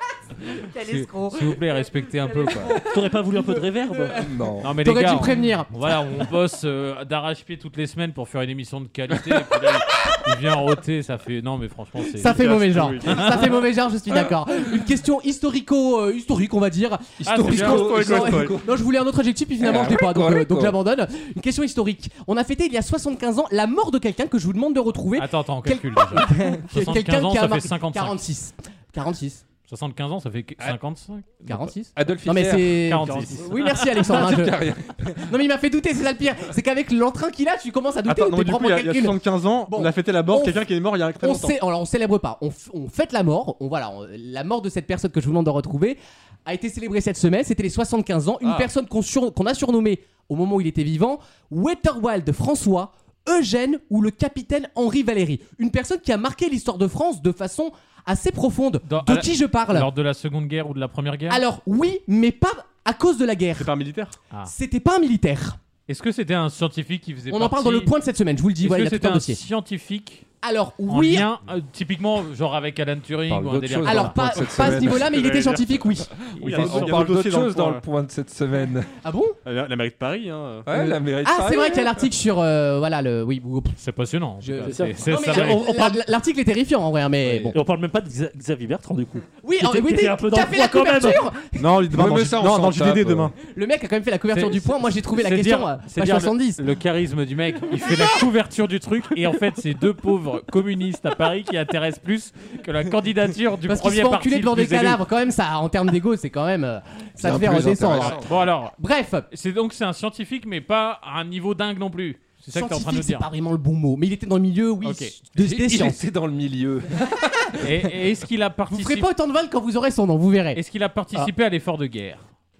Quel S'il s'il vous plaît, respectez un peu. Quoi. T'aurais pas voulu un peu de réverb Non. Non, mais les T'aurais gars, dû on- prévenir. Voilà, on bosse euh, d'arrache-pied toutes les semaines pour faire une émission de qualité. et puis là, il- il vient roter, ça fait. Non, mais franchement, c'est. Ça fait efficace, mauvais genre. oui. Ça fait mauvais genre, je suis d'accord. Une question historico euh, historique, on va dire. Ah, c'est bien. Historico- Non, non, je voulais un autre adjectif, puis finalement je l'ai pas, donc, euh, donc Historico. j'abandonne. Une question historique. On a fêté il y a 75 ans la mort de quelqu'un que je vous demande de retrouver. Attends, attends, on Quel- calcule déjà. 75 Ah, ans, ça fait marqué- 55. 46. 46. 75 ans, ça fait 55 46. Adolf Non mais Hitler. c'est. 46. Oui, merci Alexandre. hein, je- Carrière. Non mais il m'a fait douter, c'est ça le pire. C'est qu'avec l'entrain qu'il a, tu commences à douter de Attends, non, tes mais du coup, propres il y a- il y a calculs. 75 ans, Bon. on a fêté la On mort, f- quelqu'un qui est mort il y a très on longtemps. sait, alors on célèbre pas, on, f- on fête la mort, on voilà, on- la mort de cette personne que je vous demande de retrouver a été célébrée cette semaine, c'était les 75 ans, une Ah. personne qu'on sur- qu'on a surnommée au moment où il était vivant, Wetterwald François, Eugène ou le capitaine Henri Valéry, une personne qui a marqué l'histoire de France de façon assez profonde. Dans- à De la- qui je parle alors, Lors de la Seconde Guerre ou de la Première Guerre oui, mais pas à cause de la guerre. C'est pas un militaire Ah. C'était pas un militaire. Est-ce que c'était un scientifique qui faisait On en parle partie- dans le point de cette semaine, je vous le dis, Est-ce voilà, il y que a tout c'était un un dossier. scientifique Alors en oui, lien, euh, typiquement, genre avec Alan Turing Parle ou un d'autre délire chose, comme alors dans le pas, point de cette pas à ce semaine. niveau-là, mais il était scientifique, oui. ça. Oui, Il on- était on sur- parle d'autre chose dans le point de cette semaine. Ah bon La, la mairie de Paris, hein. Ouais, la mairie de Ah, c'est Paris. vrai qu'il y a l'article sur. euh, voilà, le. Oui, vous- C'est passionnant. en tout Je- cas. je- C'est- c'est- Non, mais ça va la- être- on- la- on parle- la- l'article est terrifiant en vrai, hein, mais Ouais. bon. Et on parle même pas de Xa- Xavier Bertrand du coup. Oui, Qui ah, était- oui, qui était un peu dans t'as le fait la froid quand même. couverture Non, il- Oui, mais dans, ça, on non, s'en dans le JDD tape, demain. Le mec a quand même fait la couverture C'est- du point. Moi, j'ai trouvé la c'est question dire- euh, c'est page dire le- 70. Le charisme du mec, il fait la couverture du truc et en fait, c'est deux pauvres communistes à Paris qui intéressent plus que la candidature du Parce qu'ils se premier font parti. enculer le devant des plus élu. cadavres, quand même, ça, en termes d'ego, c'est quand même. euh, Ça Bien te fait plus redescendre. intéressant. Bon alors, Bref, c'est donc c'est un scientifique mais pas à un niveau dingue non plus. C'est ça que t'es en train de scientifique, nous c'est dire. pas vraiment le bon mot, mais il était dans le milieu, oui, Ok. de, Il- des Il sciences. était dans le milieu. Et, et est-ce qu'il a Vous ferez participé pas autant de vols quand vous aurez son nom, vous verrez. Est-ce qu'il a participé à l'effort de guerre